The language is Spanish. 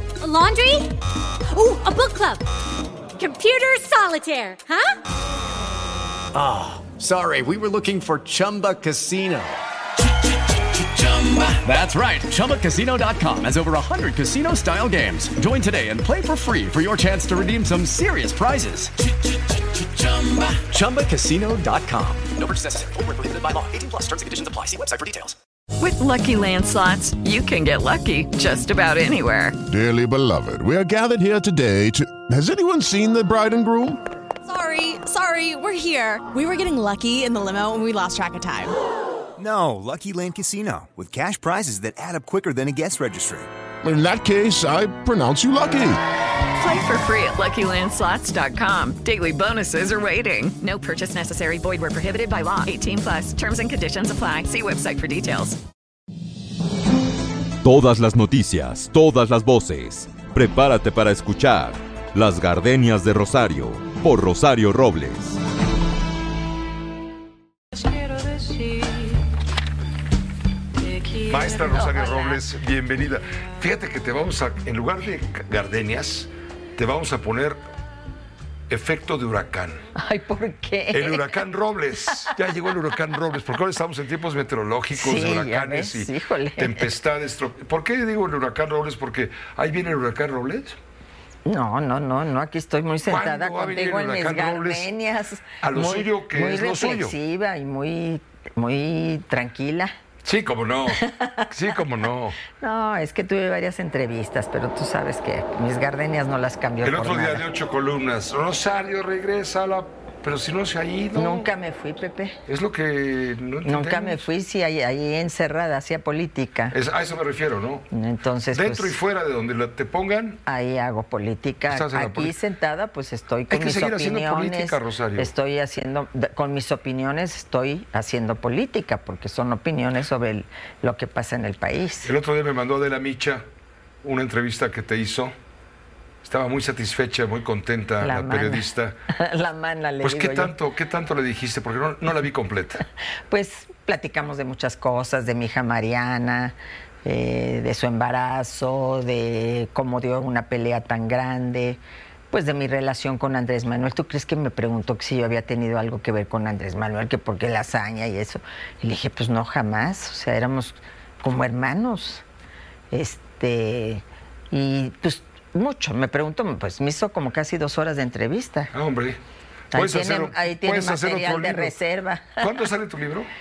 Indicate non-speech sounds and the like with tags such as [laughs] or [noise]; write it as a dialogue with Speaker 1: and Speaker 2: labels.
Speaker 1: A laundry? Ooh, a book club. Computer solitaire, huh?
Speaker 2: Sorry, we were looking for Chumba Casino. That's right. ChumbaCasino.com has over 100 casino style games. Join today and play for free for your chance to redeem some serious prizes. ChumbaCasino.com. No purchase necessary. Void where prohibited by law. 18 plus terms and conditions apply. See website for details.
Speaker 3: With Lucky Land slots, you can get lucky just about anywhere.
Speaker 4: Dearly beloved, we are gathered here today to. Has anyone seen the bride and groom?
Speaker 5: Sorry, sorry, we're here. We were getting lucky in the limo and we lost track of time.
Speaker 6: No, Lucky Land Casino, with cash prizes that add up quicker than a guest registry.
Speaker 4: In that case, I pronounce you lucky.
Speaker 3: Play for free at LuckyLandSlots.com. Daily bonuses are waiting. No purchase necessary. Void where prohibited by law. 18 plus. Terms and conditions apply. See website for details.
Speaker 7: Todas las noticias, todas las voces. Prepárate para escuchar Las Gardenias de Rosario por Rosario Robles.
Speaker 8: Quiero decir, te quiero.
Speaker 9: Maestra Rosario
Speaker 8: Ojalá.
Speaker 9: Robles, bienvenida. Fíjate que te vamos a, en lugar de gardenias, te vamos a poner efecto de huracán.
Speaker 8: Ay, ¿por qué?
Speaker 9: El huracán Robles. Ya llegó el huracán Robles, porque ahora estamos en tiempos meteorológicos,
Speaker 8: Sí,
Speaker 9: de
Speaker 8: ya
Speaker 9: huracanes
Speaker 8: ves,
Speaker 9: y
Speaker 8: híjole.
Speaker 9: tempestades. tro- ¿Por qué digo el huracán Robles? Porque ahí viene el huracán Robles.
Speaker 8: No, no, no, no, aquí estoy muy sentada
Speaker 9: ¿Cuándo va a venir
Speaker 8: contigo
Speaker 9: el
Speaker 8: en mis
Speaker 9: huracán Robles
Speaker 8: gardenias.
Speaker 9: a lo
Speaker 8: muy,
Speaker 9: suyo, que
Speaker 8: muy
Speaker 9: es lo suyo?
Speaker 8: reflexiva y muy, muy tranquila.
Speaker 9: Sí, como no. Sí,
Speaker 8: [laughs]
Speaker 9: como no.
Speaker 8: No, es que tuve varias entrevistas, pero tú sabes que mis gardenias no las cambió
Speaker 9: El
Speaker 8: por
Speaker 9: otro día
Speaker 8: nada.
Speaker 9: de ocho columnas. Rosario, regresa a la. Pero si no se ha ido.
Speaker 8: Nunca me fui, Pepe.
Speaker 9: Es lo que. no
Speaker 8: Nunca me
Speaker 9: entendemos.
Speaker 8: fui, sí, ahí, ahí encerrada, hacía política.
Speaker 9: Es- a eso me refiero, ¿no?
Speaker 8: Entonces,
Speaker 9: Dentro
Speaker 8: pues, Ah,
Speaker 9: y fuera de donde la- te pongan,
Speaker 8: Ahí hago política.
Speaker 9: Estás en la
Speaker 8: Aquí
Speaker 9: política.
Speaker 8: sentada, pues estoy con
Speaker 9: que
Speaker 8: mis
Speaker 9: seguir haciendo
Speaker 8: opiniones.
Speaker 9: política, Rosario.
Speaker 8: Estoy haciendo, de- con mis opiniones estoy haciendo política, porque son opiniones sobre el- lo que pasa en el país.
Speaker 9: el otro día me mandó de la Micha una entrevista que te hizo. Estaba muy satisfecha, muy contenta la,
Speaker 8: mana.
Speaker 9: periodista.
Speaker 8: la mana [laughs] le
Speaker 9: Pues
Speaker 8: digo
Speaker 9: qué
Speaker 8: yo.
Speaker 9: tanto, qué tanto le dijiste, porque no, no la vi completa.
Speaker 8: [laughs] Pues platicamos de muchas cosas, de mi hija Mariana, eh, de su embarazo, de cómo dio una pelea tan grande, pues de mi relación con Andrés Manuel. ¿Tú crees que me preguntó que si yo había tenido algo que ver con Andrés Manuel, que por qué la hazaña y eso? Y le dije, pues no, jamás. O sea, éramos como hermanos. Este, y pues mucho, me preguntó, pues me hizo como casi dos horas de entrevista.
Speaker 9: Ah, hombre.
Speaker 8: Ahí
Speaker 9: Puedes
Speaker 8: tiene,
Speaker 9: hacer-
Speaker 8: ahí tiene
Speaker 9: puedes hacer
Speaker 8: material
Speaker 9: otro
Speaker 8: de
Speaker 9: libro.
Speaker 8: reserva.
Speaker 9: ¿Cuándo sale
Speaker 8: [laughs]
Speaker 9: tu libro?